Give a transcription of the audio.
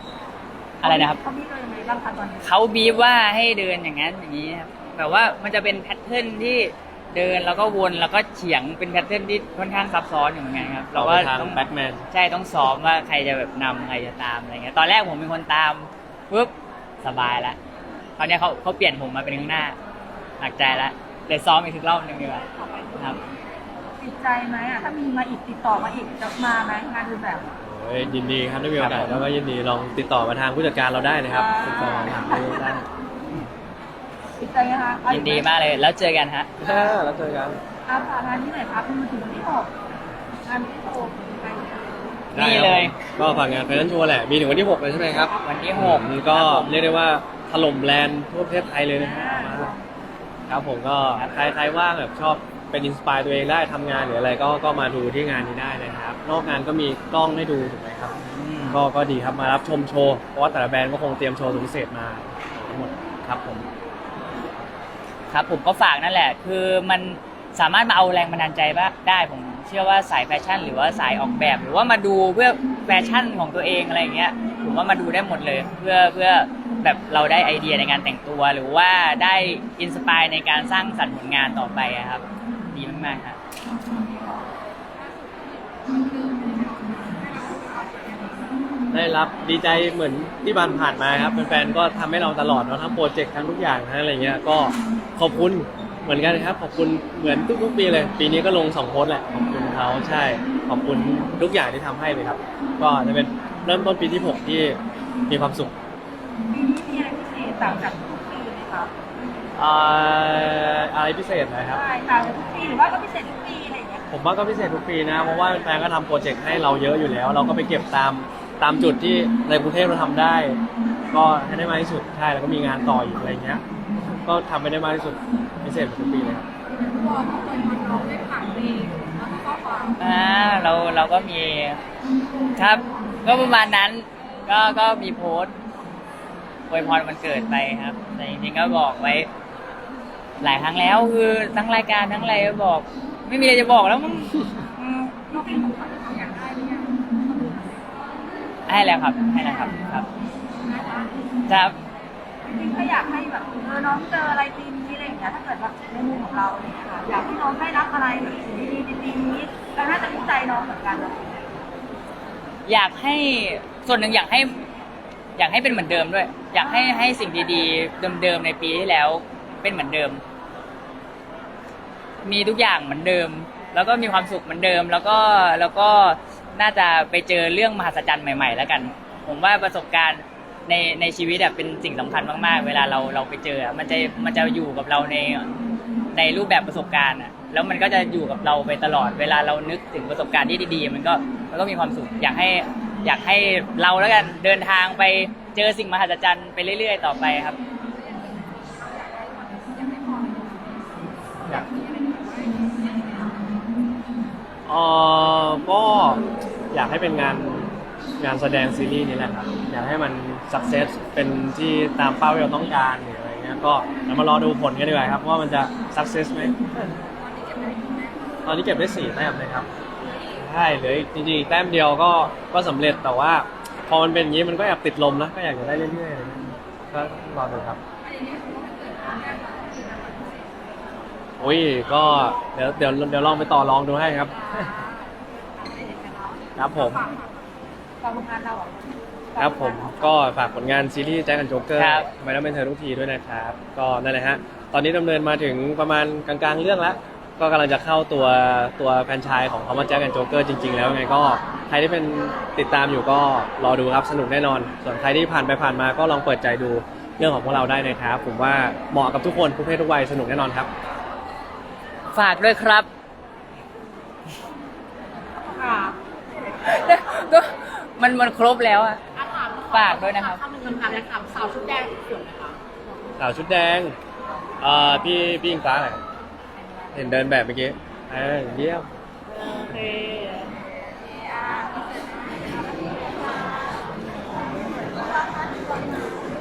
อะไรนะครับเขามีเรายังไงบ้างคะตอนนี้เขาบีบว่าให้เดินอย่างนั้นอย่างนี้ครับแบบว่ามันจะเป็นแพทเทิร์นที่เดินแล้วก็วนแล้วก็เฉียงเป็นแพทเทิร์นที่ค่อนข้างซับซ้อนอยู่เหมือนกันครับเราเราก็ก็ทางต้องแบ็กแมนใช่ต้องซ้อมว่าใครจะแบบนำใครจะตามอะไรเงี้ยตอนแรกผมเป็นคนตามปุ๊บสบายละ คราวเนี้ยเขาเขาเปลี่ยนผมมาเป็นข้างหน้าหนักใจละเลยซ้อมอีกสักรอบหนึ่งดีกว่าครับติดใจไหมอะถ้ามีมาอีกติดต่อมาอีกจะมาไหมงานดูแบบโอ้ยยินดีครับได้มีโอกาสครับผมแล้วก็ยินดีลองติดต่อมาทางผู้จัดการเราได้นะครับติดต่อมาถามได้ติดใจนะคะยินดีมากเลยแล้วเจอกันฮะแล้วเจอกันครับฝากงานที่ไหนครับมันมาถึงวันที่หกงานที่หกไปเนี่ยนี่เลย ก็ฝากงานแฟชั่นโชว์แหละ มีถึงวันที่ 6 เลยใช่ไหมครับ วันที่หกนี่ก็เรียกได้ว่า ถล่มแบรนด์ทั่วประเทศไทยเลยนะครับครับผมก็ใครใครว่างแบบชอบเป็นอินสปายตัวเองได้ทำงานหรืออะไรก็ก็มาดูที่งานนี้ได้นะครับ นอกงานก็มีกล้องให้ดูถูกไหมครับอืมก็ก็ดีครับมารับชมโชว์ เพราะว่าแต่ละแบรนด์ก็คงเตรียมโชว์สุดพิเศษมาทั้งหมดครับผม ครับผมก็ฝากนั่นแหละ คือมันสามารถมาเอาแรงบันดาลใจบ้างได้ผมเชื่อว่าสายแฟชั่น หรือว่าสายออกแบบ หรือว่ามาดูเพื่อแฟชั่นของตัวเองอะไรอย่างเงี้ยผมว่ามาดูได้หมดเลย เพื่อเพื่อ แบบเราได้ไอเดียในการแต่งตัว หรือว่าได้อินสปายในการสร้างสรรค์ผลงานต่อไปอะครับ ดีมากๆครับได้รับดีใจเหมือนที่บานผ่านมาครับแฟนๆก็ทำให้เราตลอดเนาะทั้งโปรเจกต์ทั้งทุกอย่างทั้งอะไรเงี้ยก็ขอบคุณเหมือนกันครับ ขอบคุณเหมือนทุกๆปีเลย ปีนี้ก็ลงสองโพสต์แหละขอบคุณเขาใช่ ขอบคุณทุกอย่างที่ทำให้เลยครับ ก็จะเป็นเริ่มต้นปีที่หกที่มีความสุขปีนี้มีอะไรพิเศษ ต่างจากทุกปีไหมครับอ่าอะไรพิเศษนะครับ ใช่ต่างจากทุกปีหรือว่าก็พิเศษทุกปีอะไรอย่างเงี้ยผมว่าก็พิเศษทุกปีนะ เพราะว่าแฟนก็ทำโปรเจกต์ให้เราเยอะอยู่แล้ว เราก็ไปเก็บตามตามจุดที่ในกรุงเทพเราทำได้ ก็ให้ได้มากที่สุดใช่แล้วก็มีงานต่ออีกอะไรเงี้ย ก็ทำไปได้มากที่สุดพิเศษกว่าทุกปีเลยครับอ่าเราเราก็มีครับ ก็ประมาณนั้นก็ก็มีโพสต์ อวยพรวันเกิดไปครับ แต่จริงๆก็บอกไว้ หลายครั้งแล้วคือทั้งรายการทั้งอะไรก็บอก ไม่มีอะไรจะบอกแล้วมั้งอืมให้แล้วครับให้แล้วครับครับครับจริงๆถ้าอยากให้แบบเออน้องเจออะไรปีนี้อะไรอย่างเงี้ยถ้าเกิดแบบในมุมของเราเนี่ยค่ะอยากให้น้องได้รับอะไรแบบสิ่งดีๆในปีนี้ก็น่าจะรู้ใจน้องเหมือนกันนะอยากให้ส่วนหนึ่งอยากให้ อยากให้เป็นเหมือนเดิมด้วย อยากให้ให้สิ่งดีๆ เดิมๆในปีที่แล้วเป็นเหมือนเดิม มีทุกอย่างเหมือนเดิม แล้วก็มีความสุขเหมือนเดิม แล้วก็แล้วก็น่าจะไปเจอเรื่องมหัศจรรย์ใหม่ ๆ แล้วกัน ผมว่าประสบการณ์ในในชีวิตอะเป็นสิ่งสำคัญมากๆ เวลาเราเราไปเจอ มันจะมันจะอยู่กับเราในในรูปแบบประสบการณ์อะแล้วมันก็จะอยู่กับเราไปตลอด เวลาเรานึกถึงประสบการณ์ที่ดีๆ มันก็มันก็มีความสุข อยากให้ อยากให้เราแล้วกันเดินทางไปเจอสิ่งมหัศจรรย์ไปเรื่อย ๆ ต่อไปครับ อยากเออก็อยากให้เป็นงานงานแสดงซีรีส์นี้แหละครับ อยากให้มันสักเซสเป็นที่ตามเป้าที่เราต้องการหรืออะไรเงี้ยก็เรามารอดูผลกันดีกว่าครับว่ามันจะสักเซสไหมตอนนี้เก็บได้สี่แต้มเลยครับ ใช่เหลืออีกจริงๆอีกแต้มเดียวก็ก็สำเร็จแต่ว่า พอมันเป็นอย่างนี้มันก็แอบติดลมนะก็อยากจะได้เรื่อยๆอะไรเงี้ยก็รอดูครับอุ้ยก็เดี๋ยวเดี๋ยวเดี๋ยวลองไปต่อลองดูให้ครับ ครับผม ฝากผลงานเราเหรอครับผมก็ฝากผลงานซีรีส์แจ็คแอนด์โจ๊กเกอร์ครับทำไมต้องเป็นเธอทุกทีด้วยนะครับ ก็นั่นแหละฮะ ตอนนี้ดำเนินมาถึงประมาณกลางๆเรื่องแล้ว ก็กำลังจะเข้าตัวตัวแฟรนไชายของคำว่าแจ็คแอนด์โจ๊กเกอร์จริง ๆ แล้วไงก็ใครที่เป็นติดตามอยู่ก็รอดูครับสนุกแน่นอน ส่วนใครที่ผ่านไปผ่านมาก็ลองเปิดใจดูเรื่องของพวกเราได้นะครับ ผมว่าเหมาะกับทุกคนทุกเพศทุกวัยสนุกแน่นอนครับ ฝากด้วยครับ ค่ะก็มันมันครบแล้วอะฝากด้วยนะครับ คำหนึ่งคำถามอยากถามสาวชุดแดงสวยไหมคะ สาวชุดแดงเอ่อพี่พี่อิงฟ้าไหน เห็นเดินแบบเมื่อกี้เออเยี่ยม โอเค